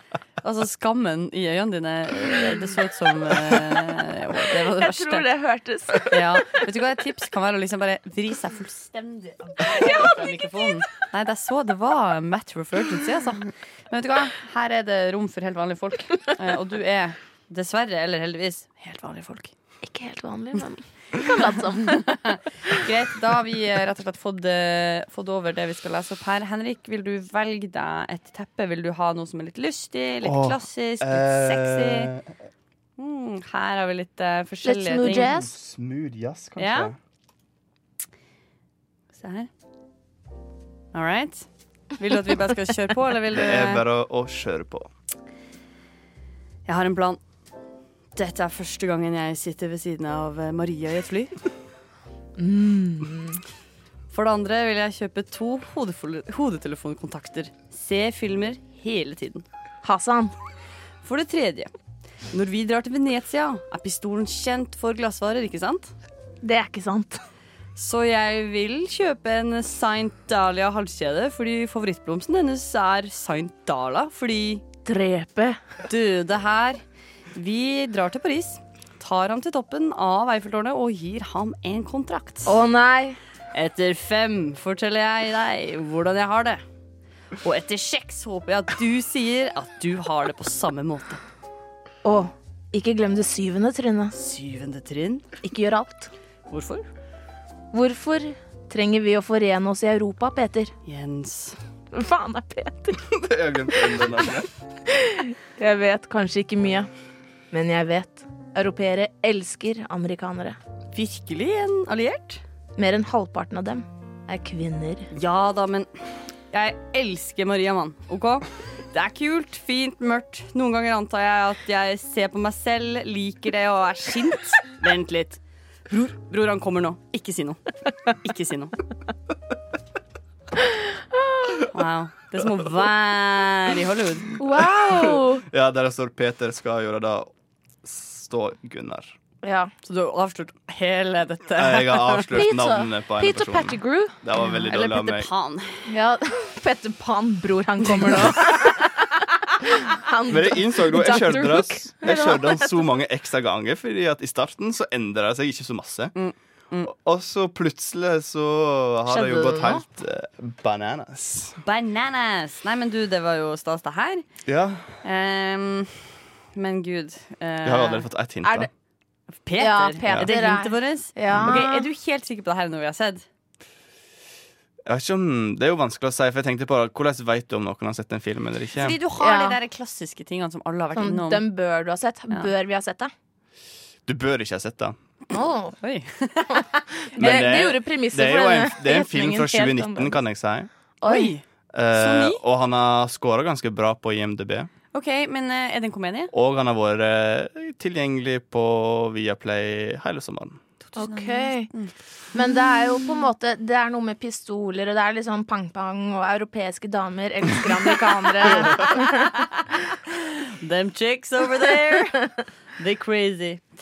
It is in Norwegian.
Altså, skammen i øynene dine, eh, det så ut som eh, å, Det var det verste. det hørtes. Ja. Vet du hva et tips kan være? Å liksom bare vri seg fullstendig av fra mikrofonen. Nei, det jeg så det var matter of urgency, altså. Men vet du hva? Her er det rom for helt vanlige folk. Eh, Og du er dessverre, eller heldigvis, helt vanlige folk. Ikke helt vanlig, men vi kan sånn. late som. Greit, da har vi eh, rett og slett fått, eh, fått over det vi skal lese opp her. Henrik, vil du velge deg et teppe? Vil du ha noe som er litt lystig, litt Åh, klassisk, litt sexy? eh, Mm, her har vi litt eh, Litt forskjellige smooth ting. jazz. Smooth jazz, kanskje. Ja. Se her. All right. Vil du at vi bare skal kjøre på, eller vil du Det er bare å, å kjøre på. Jeg har en plan. Dette er første gangen jeg sitter ved siden av eh, Maria i et fly. For det andre vil jeg kjøpe to hodefol- hodetelefonkontakter. Se filmer hele tiden. Hasan. For det tredje. Når vi drar til Venezia, er pistolen kjent for glassvarer, ikke sant? Det er ikke sant. Så jeg vil kjøpe en Saint Dahlia halskjede, fordi favorittblomsten hennes er Saint Dahlia. Fordi Drepe. døde her. Vi drar til Paris, tar ham til toppen av Eiffeltårnet og gir ham en kontrakt. Å nei. Etter fem forteller jeg deg hvordan jeg har det. Og etter kjeks håper jeg at du sier at du har det på samme måte. Og ikke glem det syvende trynet. Syvende trinn. Ikke gjør alt. Hvorfor? Hvorfor trenger vi å forene oss i Europa, Peter? Jens. Hvem faen er Peter? Jeg har glemt den navnet. Jeg vet kanskje ikke mye, men jeg vet. Europeere elsker amerikanere. Virkelig en alliert? Mer enn halvparten av dem er kvinner. Ja da, men jeg elsker Maria, mann. OK? Det er kult, fint, mørkt. Noen ganger antar jeg at jeg ser på meg selv, liker det og er sint. Vent litt. Bror, bror, han kommer nå. Ikke si noe. Ikke si noe. Wow. Det er som å være i Hollywood. Wow! Ja, der det står Peter skal gjøre det, står Gunnar. Ja. Så du har avslørt hele dette. Jeg har avslørt Peter, navnet på en Peter person. Pettigrew. Det var veldig Eller dårlig av Petter meg. Pan. Ja, Petter Pan, bror, han kommer nå. Han Men jeg innså nå, jeg Dr. kjørte den, Hook. jeg kjørte den så mange ekstra ganger, fordi at i starten så endra det seg ikke så masse. Mm, Og- Og så plutselig så har det Skjedde jo det gått noe? helt eh, bananas. Bananas. Nei, men du, det var jo stas, det her. Ja, Ehm, men gud. eh, jeg har jo allerede fått ett hint. Eh, Er da. det- Peter. Ja, Peter Er det er- hintet vårt? Ja. Ok, Er du helt sikker på det her når vi har sett? Jeg vet ikke om, det er jo vanskelig å si, for jeg tenkte på hvordan vet du om noen har sett en film eller ikke. Fordi du har Ja. de der klassiske tingene som alle har vært Sånn, innom. den bør du ha sett. Bør vi ha sett det? Du bør ikke ha sett det. Oh. Oi. Men det, det det- gjorde premisset Det er for jo en, denne det er en film retningen fra helt 2019, annerledes. kan jeg si. Oi. Oi. Eh, ny? og han har scora ganske bra på IMDb. Ok, men eh, er det en komedie? Og han har vært eh, tilgjengelig på Viaplay hele sommeren. Ok. Mm. Men det er jo på en måte Det er noe med pistoler, og det er liksom pang-pang, og europeiske damer elsker amerikanere. Them chicks over there. They crazy.